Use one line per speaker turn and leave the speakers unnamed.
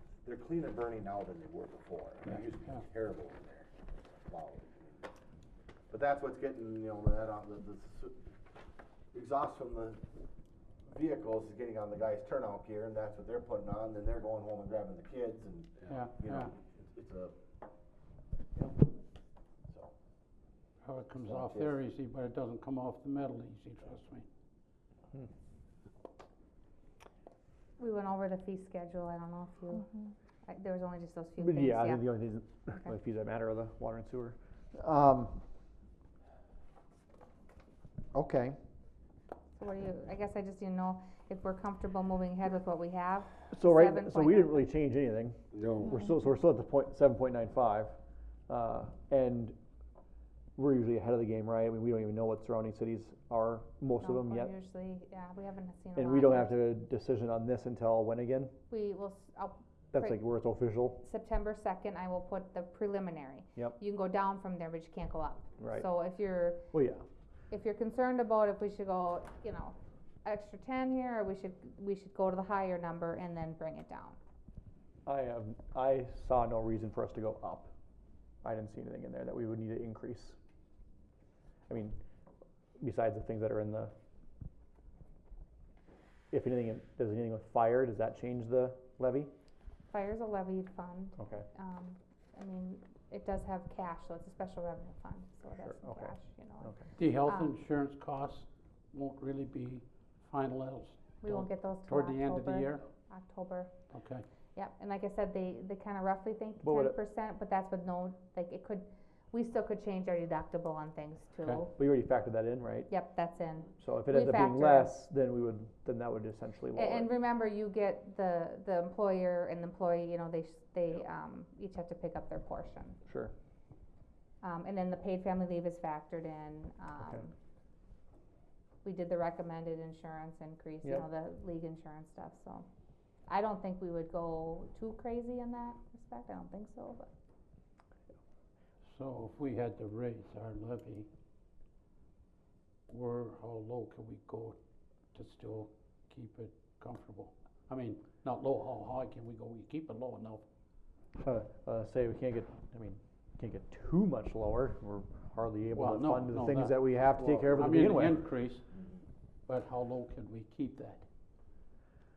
they're cleaner burning now than they were before. I mean, It used to be
Yeah.
terrible in there. Wow. But that's what's getting, you know, that on the, the s- exhaust from the vehicles is getting on the guy's turnout gear and that's what they're putting on, then they're going home and grabbing the kids and,
Yeah,
you
yeah.
know, it's- it's a, so.
How it comes
So
off
it
there easy, but it doesn't come off the metal easy, trust me.
We went over the fee schedule, I don't know if you, I- there was only just those few
Mm-hmm. But
things,
I
yeah.
think the only things,
Okay.
only fees that matter are the water and sewer. Um, okay,
So what do you, I guess I just didn't know if we're comfortable moving ahead with what we have,
so right,
Seven
so
point
we didn't
nine. Mm-hmm.
really change anything.
No.
We're still, so we're still at the point, seven point nine five, uh, and we're usually ahead of the game, right? I mean, we don't even know what surrounding cities are, most of
No,
them
we're
yet.
usually, yeah, we haven't seen a lot.
And we don't
yet.
have to decision on this until when again?
We will, s- I'll
That's
Right.
like where it's official,
September second, I will put the preliminary.
Yep.
You can go down from there, but you can't go up.
right?
So if you're,
Well, yeah,
if you're concerned about if we should go, you know, extra ten here, or we should, we should go to the higher number and then bring it down.
I have, I saw no reason for us to go up. I didn't see anything in there that we would need to increase. I mean, besides the things that are in the. If anything, it- does anything with fire, does that change the levy?
Fire's a levy fund,
Okay,
um, I mean, it does have cash, so it's a special revenue fund, so it has
Sure,
some
okay.
cash, you know.
okay.
The health
Um,
insurance costs won't really be finalized
We won't get those till
toward the end of the
October,
year,
October,
okay?
yep, and like I said, they, they kinda roughly think
But would
ten
it-
percent, but that's with no, like, it could, we still could change our deductible on things too.
We already factored that in, right?
Yep, that's in,
So if it
We
ends up being
factor-
less, then we would, then that would essentially
A-
lower it.
and remember, you get the, the employer and the employee, you know, they, s- they, um, each have to pick up their portion.
Sure,
Um, and then the paid family leave is factored in, um, we did the recommended insurance increase, you
Yep.
know, the league insurance stuff, so. I don't think we would go too crazy in that respect, I don't think so, but
So if we had to raise our levy, where, how low can we go to still keep it comfortable? I mean, not low, how high can we go? We keep it low enough.
uh, uh, say we can't get, I mean, can't get too much lower, we're hardly able
Well,
to
no,
fund the
no,
things
that-
that we have to take care of
I
to
mean,
begin
an
with.
increase, but how low can we keep that?